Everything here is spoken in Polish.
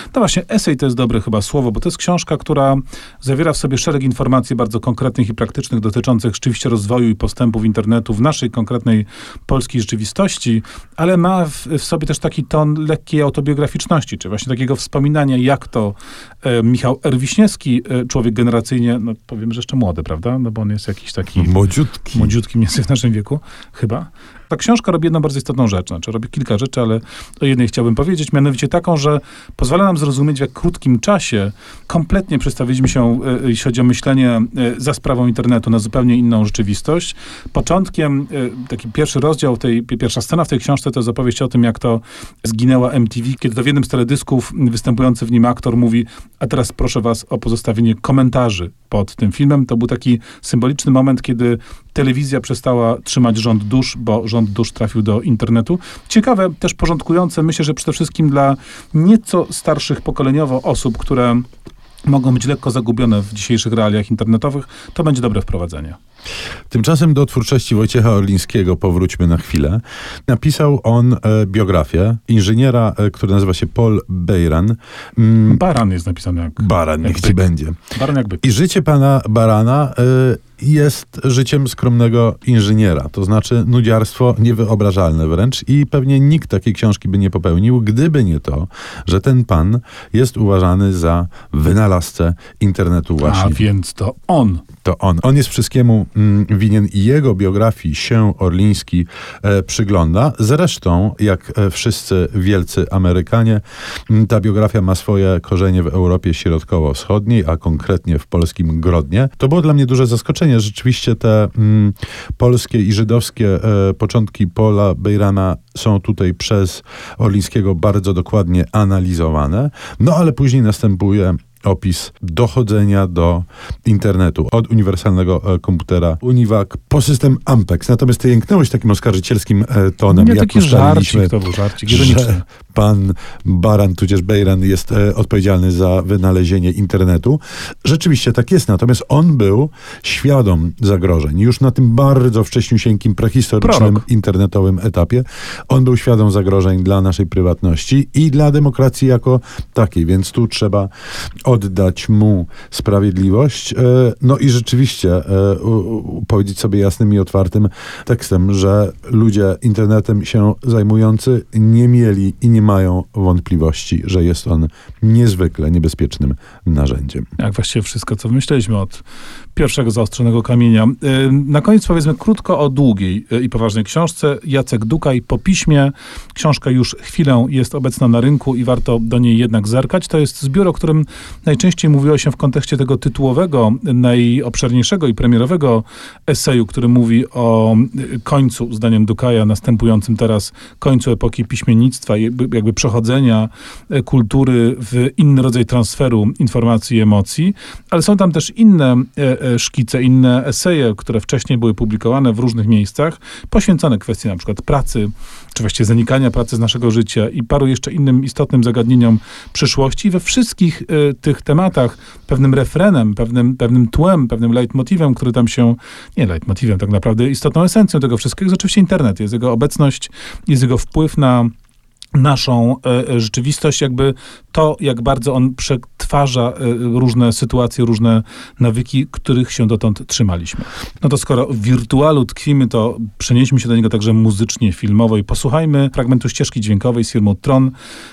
No właśnie, esej to jest dobre chyba słowo, bo to jest książka, która zawiera w sobie szereg informacji bardzo konkretnych i praktycznych dotyczących rzeczywiście rozwoju i postępów internetu w naszej konkretnej polskiej rzeczywistości, ale ma w, w sobie też taki ton lekkiej autobiograficzności, czy właśnie takiego wspominania, jak to e, Michał R. Wiśniewski, e, człowiek generacyjnie, no powiem, że jeszcze młody, prawda? No bo on jest jakiś taki... Młodziutki. Młodziutki mniej w naszym wieku, chyba. Ta książka robi jedną bardzo istotną rzecz, znaczy robi kilka rzeczy, ale o jednej chciałbym powiedzieć, mianowicie taką, że pozwala nam zrozumieć, w jak krótkim czasie kompletnie przestawiliśmy się, e, jeśli chodzi o myślenie e, za sprawą internetu, na zupełnie inną rzeczywistość. Początkiem, e, taki pierwszy rozdział, tej, pierwsza scena w tej książce to jest opowieść o tym, jak to zginęła MTV, kiedy to w jednym z teledysków występujący w nim aktor mówi, a teraz proszę was o pozostawienie komentarzy pod tym filmem. To był taki symboliczny moment, kiedy telewizja przestała trzymać rząd dusz, bo rząd dusz trafił do internetu. Ciekawe, też porządkujące, myślę, że przede wszystkim dla nieco starszych pokoleniowo osób, które mogą być lekko zagubione w dzisiejszych realiach internetowych, to będzie dobre wprowadzenie. Tymczasem do twórczości Wojciecha Orlińskiego powróćmy na chwilę. Napisał on e, biografię inżyniera, e, który nazywa się Paul Bejran. Mm, Baran jest napisany jak... Baran, jak niech ci będzie. Baran jak. I życie pana Barana e, jest życiem skromnego inżyniera. To znaczy nudziarstwo niewyobrażalne wręcz i pewnie nikt takiej książki by nie popełnił, gdyby nie to, że ten pan jest uważany za wynalazcę internetu właśnie. A więc to on. To on. On jest wszystkiemu mm, winien i jego biografii się Orliński e, przygląda. Zresztą, jak e, wszyscy wielcy Amerykanie, m, ta biografia ma swoje korzenie w Europie Środkowo-Wschodniej, a konkretnie w polskim Grodnie. To było dla mnie duże zaskoczenie. Rzeczywiście te mm, polskie i żydowskie e, początki Pola Bejrana są tutaj przez Orlińskiego bardzo dokładnie analizowane. No ale później następuje opis dochodzenia do internetu od uniwersalnego e, komputera Univac po system Ampex. Natomiast ty jęknąłeś takim oskarżycielskim e, tonem, Nie, jak taki żarcik, to był żarcik, że pan Baran, tudzież Bejran jest e, odpowiedzialny za wynalezienie internetu. Rzeczywiście tak jest, natomiast on był świadom zagrożeń. Już na tym bardzo wcześniusieńkim, prehistorycznym, Prorok. internetowym etapie on był świadom zagrożeń dla naszej prywatności i dla demokracji jako takiej, więc tu trzeba oddać mu sprawiedliwość. E, no i rzeczywiście e, powiedzieć sobie jasnym i otwartym tekstem, że ludzie internetem się zajmujący nie mieli i nie mają wątpliwości, że jest on niezwykle niebezpiecznym narzędziem. Jak właściwie wszystko, co myśleliśmy od pierwszego zaostrzonego kamienia. Y, na koniec powiedzmy krótko o długiej y, i poważnej książce. Jacek Dukaj po piśmie. Książka już chwilę jest obecna na rynku i warto do niej jednak zerkać. To jest zbiór, o którym najczęściej mówiło się w kontekście tego tytułowego, najobszerniejszego i premierowego eseju, który mówi o końcu, zdaniem Dukaja, następującym teraz końcu epoki piśmiennictwa, jakby, przechodzenia kultury w inny rodzaj transferu informacji i emocji, ale są tam też inne E, szkice, inne eseje, które wcześniej były publikowane w różnych miejscach, poświęcone kwestii na przykład pracy, czy właściwie zanikania pracy z naszego życia i paru jeszcze innym istotnym zagadnieniom przyszłości. We wszystkich tych tematach pewnym refrenem, pewnym, pewnym tłem, pewnym leitmotivem, który tam się, nie leitmotivem, tak naprawdę istotną esencją tego wszystkiego jest oczywiście internet, jest jego obecność, jest jego wpływ na naszą e, rzeczywistość, jakby to, jak bardzo on przetwarza e, różne sytuacje, różne nawyki, których się dotąd trzymaliśmy. No to skoro w wirtualu tkwimy, to przenieśmy się do niego także muzycznie, filmowo i posłuchajmy fragmentu ścieżki dźwiękowej z firmą Tron